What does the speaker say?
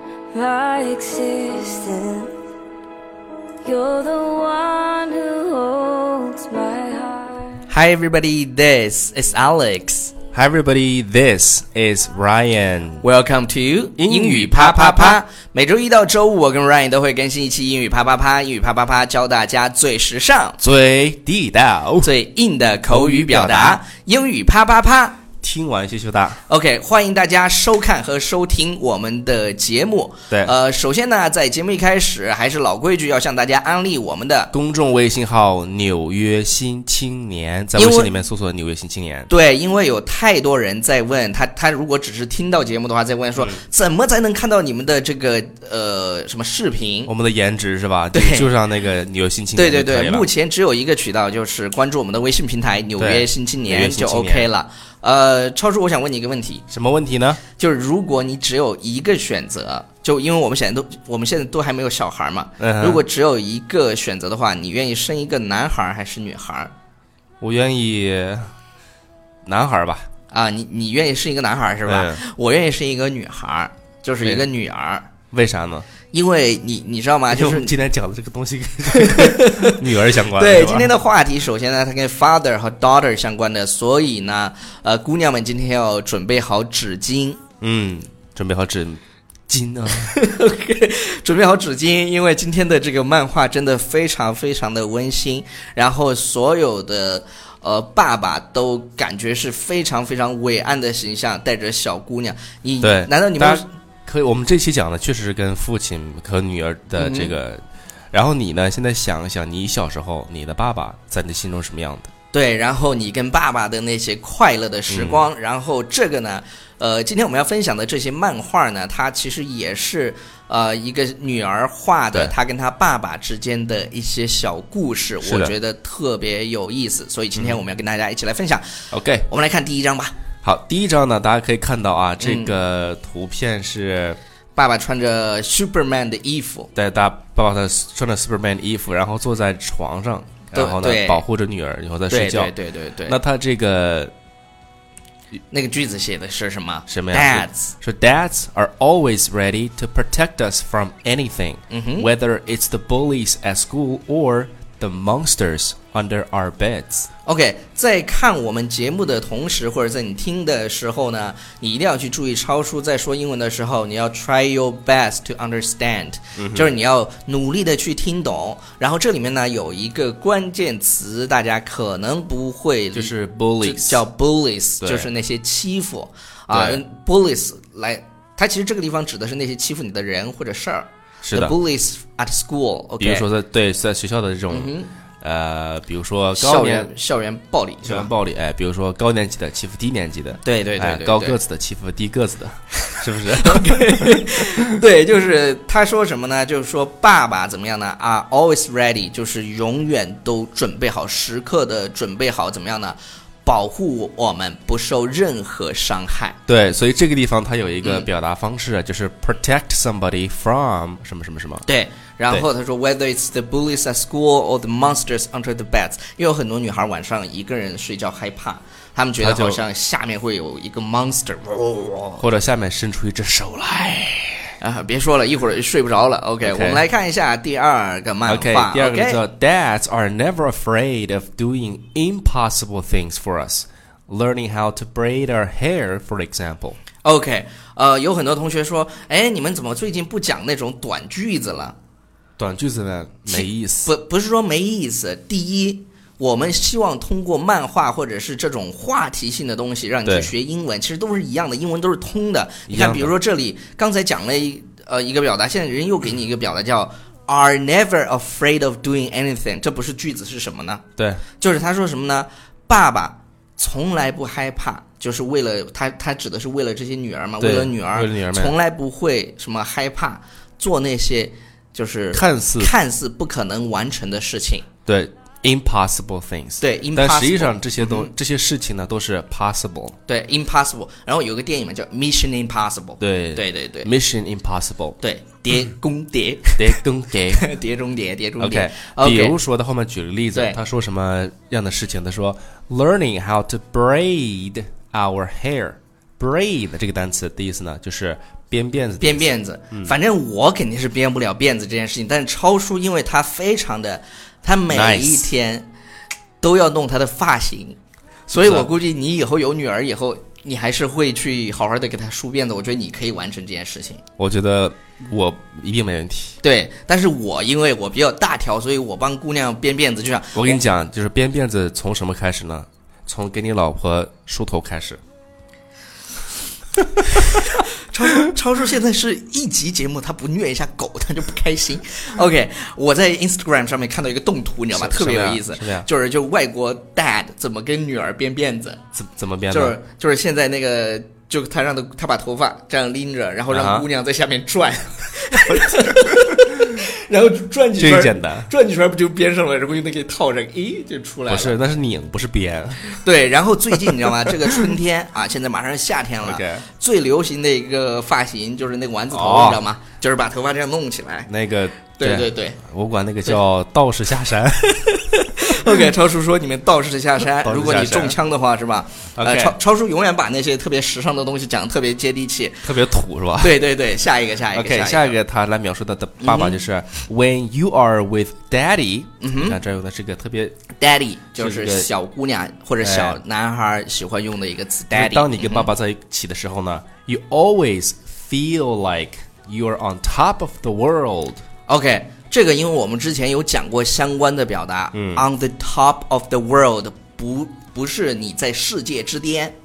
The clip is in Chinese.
my existence? You're the one who holds my heart. Hi, everybody. This is Alex. Hi, everybody. This is Ryan. Welcome to 英英语语啪啪啪啪啪啪。每周一到周五，我跟 Ryan 都会更新一期英语啪啪啪。英语啪啪啪教大家最时尚、最地道，最硬的口语表达。英语啪啪啪。听完羞羞哒。 OK，欢迎大家收看和收听我们的节目。对呃，首先呢，在节目一开始，还是老规矩，要向大家安利我们的公众微信号“纽约新青年”，在微因为信里面搜索“纽约新青年对，因为有太多人在问他，他如果只是听到节目的话，在问嗯说、怎么才能看到你们的这个呃什么视”，频？我们的颜值是吧？对就就上那个“纽约新青对对年”就可以对，了目前只有一个渠道，就是关注我们的微信平台《纽约对新青纽年约》新就青 OK 了。呃，超叔，我想问你一个问题，什么问题呢？就是如果你只有一个选择，就因为我们现在都我们现在都还没有小孩嘛，嗯哼如果只有一个选择的话，你愿意生一个男孩儿还是女孩儿我愿意男孩儿吧，啊？你你愿意生一个男孩儿是吧？嗯？我愿意生一个女孩儿，就是一对个女儿。为啥呢？因为你你知道 啊吗？就因为我是们今天讲的这个东西跟 跟女儿相关。对是吧今天的话题，首先呢，它跟 father 和 daughter 相关的，所以呢，呃，姑娘们今天要准备好纸巾，嗯，准备好纸巾啊。准备好纸巾，因为今天的这个漫画真的非常非常的温馨，然后所有的。呃，爸爸都感觉是非常非常伟岸的形象，带着小姑娘。你对难道你当们然可以，我们这期讲的确实是跟父亲和女儿的这个。嗯然后你呢？现在想一想，你小时候，你的爸爸在你的心中什么样的？对，然后你跟爸爸的那些快乐的时嗯光，然后这个呢，呃，今天我们要分享的这些漫画呢，它其实也是呃一个女儿画的，对她跟她爸爸之间的一些小故事，是的我觉得特别有意思，所以今天我们要跟大家一起来分享。 OK，我们来看第一章吧，好，第一张呢，大家可以看到啊，这个图片是爸爸穿着 Superman 的衣服，在大爸爸的穿着 Superman 的衣服，然后坐在床上，对然后呢对保护着女儿，然后在睡对觉对。对对对，那他这个那个句子写的是什么？什么呀 Dads，说 Dads are always ready to protect us from anything, Mm-hmm. whether it's the bullies at school or the monsters under our beds。 OK，在看我们节目的同时，或者在你听的时候呢，你一定要去注意超叔在说英文的时候，你要 try your best to understand，、就是嗯你要努力的去听懂。然后这里面呢有一个关键词，大家可能不会理，就是就 bullies，叫 bullies，对就是那些欺负啊对，bullies 来，它其实这个地方指的是那些欺负你的人或者事儿。是的 The bullies at school，OK，、比如说在对在学校的这种、Mm-hmm. 呃，比如说高校年园校园暴力是校吧园？暴力，哎，比如说高年级的欺负低年级的，对对对哎对高对个子的欺负低个子的，是不 是？对，就是他说什么呢？就是说爸爸怎么样呢？啊，always ready，就是永远都准备好，时刻的准备好，怎么样呢？保护我们不受任何伤害。对，所以这个地方它有一个表达方式，啊，就是 protect somebody from 什么什么什么。对，然后他说，whether it's the bullies at school or the monsters under the beds，因为有很多女孩晚上一个人睡觉害怕，她们觉得她就哦好像下面会有一个 monster，或者下面伸出一只手来。啊，别说了，一会儿睡不着了。OK，, OK 我们来看一下第二个漫画。 OK，第二个 OK 叫 Dads are never afraid of doing impossible things for us. Learning how to braid our hair, for example. OK，呃，有很多同学说，哎，你们怎么最近不讲那种短句子了？短句子呢没意思。不，不是说没意思。第一，我们希望通过漫画或者是这种话题性的东西，让你去对学英文，其实都是一样的，英文都是通的。你一看，样的比如说这里刚才讲了一呃一个表达，现在人又给你一个表达叫 “are never afraid of doing anything”，这不是句子是什么呢？对，就是他说什么呢？爸爸从来不害怕，就是为了他，他指的是为了这些女儿嘛，对为了女儿，为了女儿们从来不会什么害怕做那些就是看似看似不可能完成的事情。对 impossible things。对 impossible，但 Mm-hmm. 实际上这些都、这些事情呢都是 possible。对，impossible。然后有个电影嘛叫《Mission Impossible》，对嗯对对对 Mission impossible。对，谍公 谍，得更给。 谍中谍，谍中 OK，谍。比 OK，如说他后面举了个例子对，他说什么样的事情？他说 learning how to braid our hair。 braid 这个单词的意思呢，就是编辫子的意思。编辫子，反正我肯定是编不了辫子这件事情。但是超叔，因为他非常的，他每 Nice 一天都要弄他的发型，所以是我估计你以后有女儿以后，你还是会去好好的给她梳辫子。我觉得你可以完成这件事情。我觉得我一定没问题。对，但是我因为我比较大条，所以我帮姑娘编辫子，就像我跟你讲，就是编辫子从什么开始呢？从给你老婆梳头开始。超叔， 超叔现在是一集节目，他不虐一下狗，他就不开心。OK，我在 Instagram 上面看到一个动图，你知道吗？什特别什么有呀意思什么呀，就是就外国 dad 怎么跟女儿编辫子，怎怎么编就的是？就是现在那个，就他让他他把头发这样拎着，然后啊让哈姑娘在下面 转，然后转几这圈个儿，简单。转几圈儿不就编上了，然后用那个套上，咦就出来不了。是，那是拧，不是编。对，然后最近你知 道吗？这个春天啊，现在马上夏天了 OK 最流行的一个发型就是那个丸子头哦你知道吗？就是把头发这样弄起来。那个，对对对我管那个叫道士下山。 ，OK，超叔说你们道士下山，道士如果你下山中枪的话是吧呃， OK 超超叔永远把那些特别时尚的东西 讲得特别接地气。特别土是 吧对对对，下一个，下一个嗯？OK，下下一一个。个他来描述他的爸爸就是 When you are with daddy，你嗯看这用的是个特别， Daddy 就是是这个小姑娘或者小男孩喜欢用的一个词就是，Daddy。哎当你跟爸爸在一起的时候呢，you always feel like you are on top of the world。嗯 OK，这个因为我们之前有讲过相关的表达、o 嗯 n the top of the world 不不是你在世界之巅